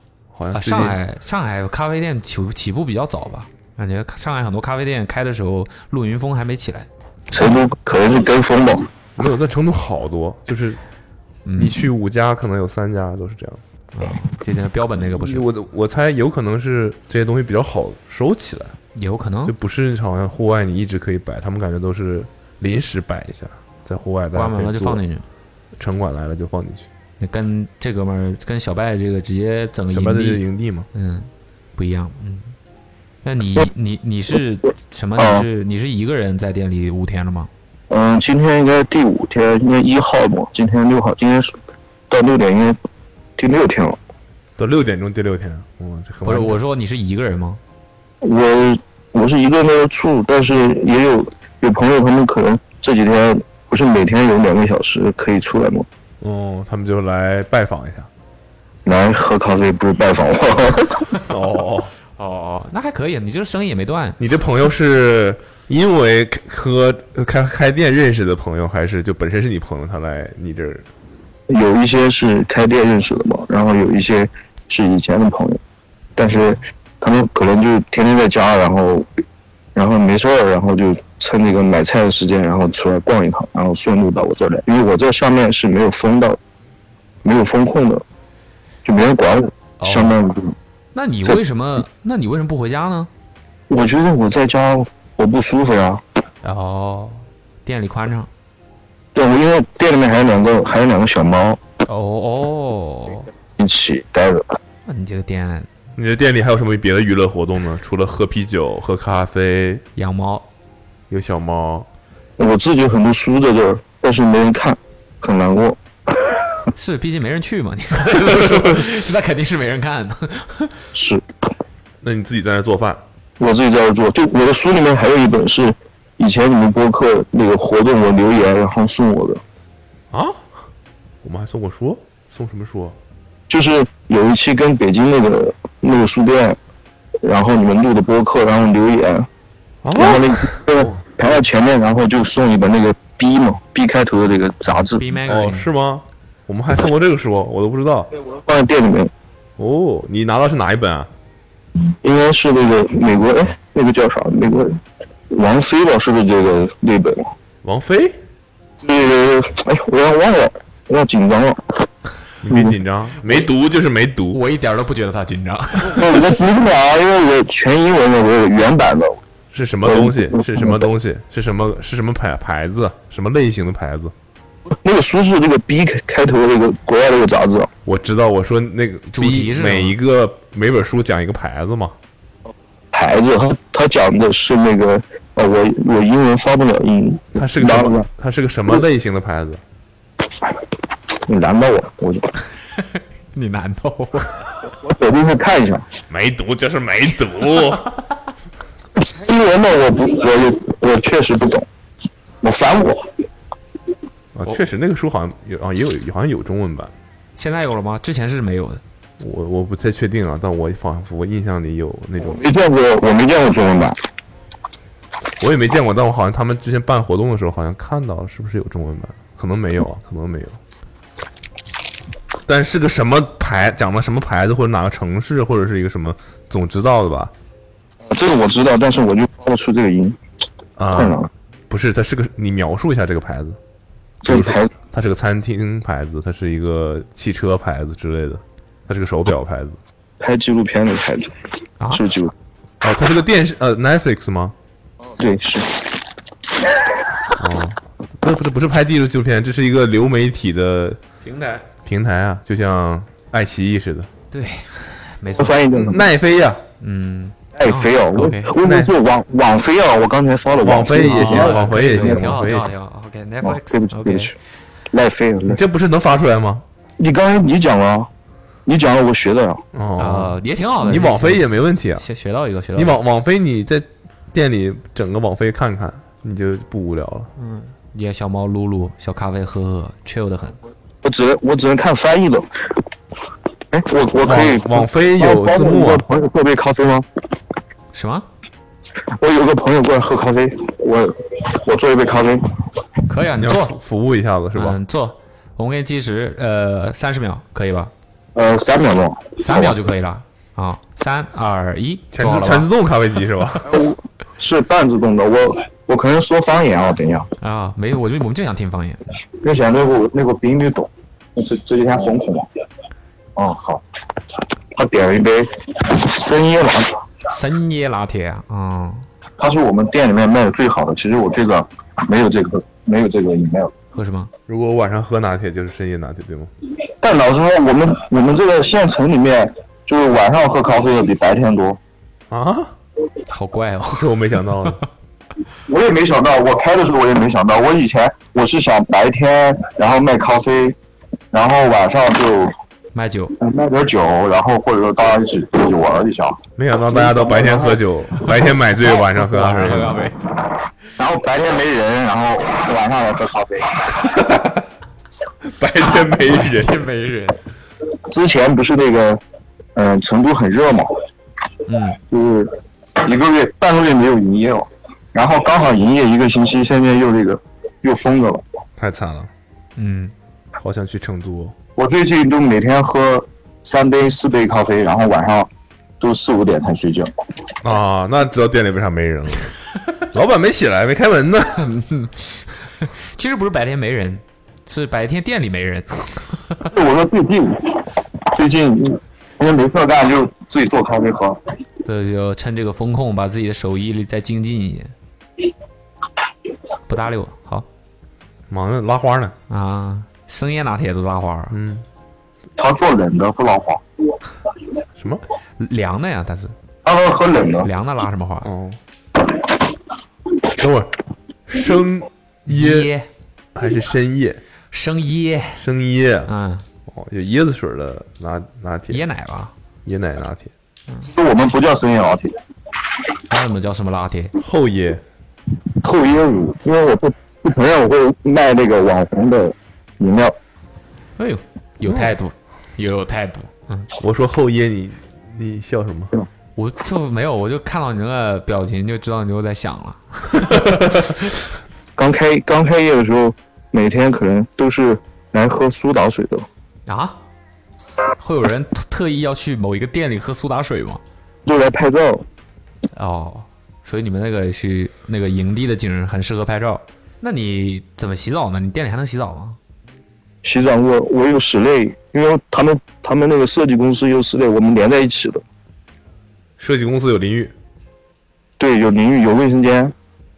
好像啊，最近上海上海咖啡店起起步比较早吧，感觉上海很多咖啡店开的时候，陆云峰还没起来。成都可能是跟风吧，没有，但成都好多，就是嗯你去五家，可能有三家都是这样。啊，这件标本那个不是， 我我猜有可能是这些东西比较好收起来，有可能就不是好像户外你一直可以摆，他们感觉都是临时摆一下，在户外大家关门可了以就坐放进去。城管来了就放进去，那跟这哥们儿跟小拜这个直接整个什么营的就是地，营地嘛。嗯，不一样，嗯。那你你你是什么？啊你是你是一个人在店里五天了吗？嗯，今天应该第五天，应该一号吧，今天六号，今天是到六点应该第六天了。到六点钟第六天，哇、这很不是，晚我说你是一个人吗？我我是一个人在住，但是也有有朋友他们可能这几天不是每天有两个小时可以出来吗？哦，他们就来拜访一下。来喝咖啡不是拜访我。哦， 哦哦，那还可以，你这生意也没断。你这朋友是因为喝开开店认识的朋友，还是就本身是你朋友，他来你这儿？有一些是开店认识的嘛，然后有一些是以前的朋友，但是他们可能就天天在家，然后然后没事儿，然后就趁这个买菜的时间，然后出来逛一趟，然后顺路到我这来，因为我这上面是没有封的，没有封控的，就没人管我，相当于那你这为什么？那你为什么不回家呢？我觉得我在家我不舒服呀、啊哦，店里宽敞。对，我因为店里面还有两个还有两个小猫哦哦，一起待着，那你这个店你这店里还有什么别的娱乐活动呢？除了喝啤酒、喝咖啡，养猫有小猫。我自己有很多书在这儿，但是没人看，很难过。是，毕竟没人去嘛。你都说那肯定是没人看的。是那你自己在那做饭，我自己在这做。就我的书里面还有一本是以前你们播客那个活动我留言然后送我的，啊？我们还送过书，送什么书？就是有一期跟北京那个那个书店，然后你们录的播客，然后留言，啊然后那个排到前面，然后就送一本那个 B 嘛 B 开头的这个杂志， B 哦， magazine 是吗？我们还送过这个书，我都不知道。放在店里面，哦，你拿到是哪一本啊？应该是那个美国哎那个叫啥美国王菲吧，是不是这个那本？王菲？那个哎我要忘了，我要紧张了。你别紧张，没读就是没读。我一点儿都不觉得他紧张。那我读不了，啊因为我全英文的，我有原版的，是什么东西？是什么东西？是什么？是什么牌牌子？什么类型的牌子？那个书是那个 B 开开头的那个国外那个杂志，我知道，我说那个主题是什么每一个每本书讲一个牌子嘛。牌子，它它讲的是那个呃，我我英文发不了音，它是个难什不么？它是个什么类型的牌子？你难到我，我就你难道？我走进去看一下。没读就是没读。 啊英文的我不，我我确实不懂，我烦我。啊，确实那个书好像有啊，也有好像有中文版。现在有了吗？之前是没有的。我我不太确定啊，但我仿佛印象里有那种，没见过，我没见过中文版，我也没见过，但我好像他们之前办活动的时候好像看到，是不是有中文版？可能没有啊，可能没有。但是个什么牌讲的什么牌子，或者哪个城市，或者是一个什么，总知道的吧？这个我知道，但是我就发不出这个音，啊、困扰了。不是，它是个你描述一下这个牌子，这个牌子它是个餐厅牌子，它是一个汽车牌子之类的，它是个手表牌子。拍纪录片的牌子，啊是纪录，哦，它是个电视呃 Netflix 吗？对，是哦，那不是不是拍纪录纪录片，这是一个流媒体的平台平台啊，就像爱奇艺似的，对，没我错。翻译叫什么？奈飞呀、嗯，奈飞哦，我 OK，我我是网网飞哦，我刚才说了网飞也行啊哦往回也可以行挺好，往回也挺好，行挺好。哦对不 OK，Netflix。起对 OK，不起，奈飞，你奈这不是能发出来吗？你刚才你讲了，你讲了，我学的呀，哦，啊，也挺好的。你网飞也没问题啊，学学到一个，学到你一个网网飞你在店里整个网飞看看，你就不无聊了。也小猫撸撸，小咖啡喝喝，chill 的很。我只能我只能看翻译的。哎，我我可以网网飞帮有帮字幕我一个啊，朋友喝杯咖啡吗？什么？我有个朋友过来喝咖啡，我我做一杯咖啡。可以啊，你你坐要服服务一下子是吧？嗯，坐。我们给你计时，呃，三十秒，可以吧？呃，三秒钟，三秒就可以了啊！三二一，全做好了自全吧自动咖啡机是吧？ 是半自动的。我我可能说方言啊，等一下，啊！没有，我就我们就想听方言。没想那个那个比你懂，我这这几天红红嘛。哦，好，他点了一杯深椰拿铁，深夜拿铁啊，嗯，它是我们店里面卖的最好的。其实我最早没有这个没有这个饮料，喝什么？如果我晚上喝拿铁就是深夜拿铁对吗？但老实说，我们我们这个县城里面，就是晚上喝咖啡的比白天多。啊，好怪哦！ 这我没想到呢。我也没想到，我开的时候我也没想到，我以前我是想白天然后卖咖啡，然后晚上就卖酒，卖点酒，然后或者说大家一起出去玩一下，没想到大家都白天喝酒，白天买醉，晚上喝啊啊咖啡。然后白天没人，然后晚上来喝咖啡。 白天没人，真没人。之前不是那个，嗯、成都很热嘛，嗯，就是一个月半个月没有营业了，然后刚好营业一个星期，现在又那个又封着了。太惨了，嗯，好想去成都、哦。我最近都每天喝三杯四杯咖啡，然后晚上都四五点才睡觉。啊，那知道店里为啥没人了。 老板没起来，没开门呢。其实不是白天没人，是白天店里没人。就我说最近，最近因为没事儿干，就自己做咖啡喝。这就趁这个风控，把自己的手艺里再精进一些。不搭理我，好忙着拉花呢。啊。深夜拿铁都拉花儿，嗯，他做冷的不拉花，什么？凉的呀，但是他说喝冷的，凉的拉什么花？哦，等会儿，生椰椰，还是深夜？生椰，生椰啊嗯，哦，有椰子水的拿拿铁，椰奶吧，椰奶拿铁，是我们不叫深夜拿铁，还有什么叫什么拿铁？厚椰。透椰乳。因为我不不承认我会卖那个网红的饮料，哎呦，有态度，有态度。嗯，我说厚椰，你你笑什么？我就没有，我就看到你那个表情就知道你又在想了。刚开刚开业的时候，每天可能都是来喝苏打水的。啊？会有人特特意要去某一个店里喝苏打水吗？都来拍照，哦，所以你们那个是那个营地的景很适合拍照。那你怎么洗澡呢？你店里还能洗澡吗？洗澡我我有室内，因为他们他们那个设计公司有室内，我们连在一起的，设计公司有淋浴，对，有淋浴，有卫生间，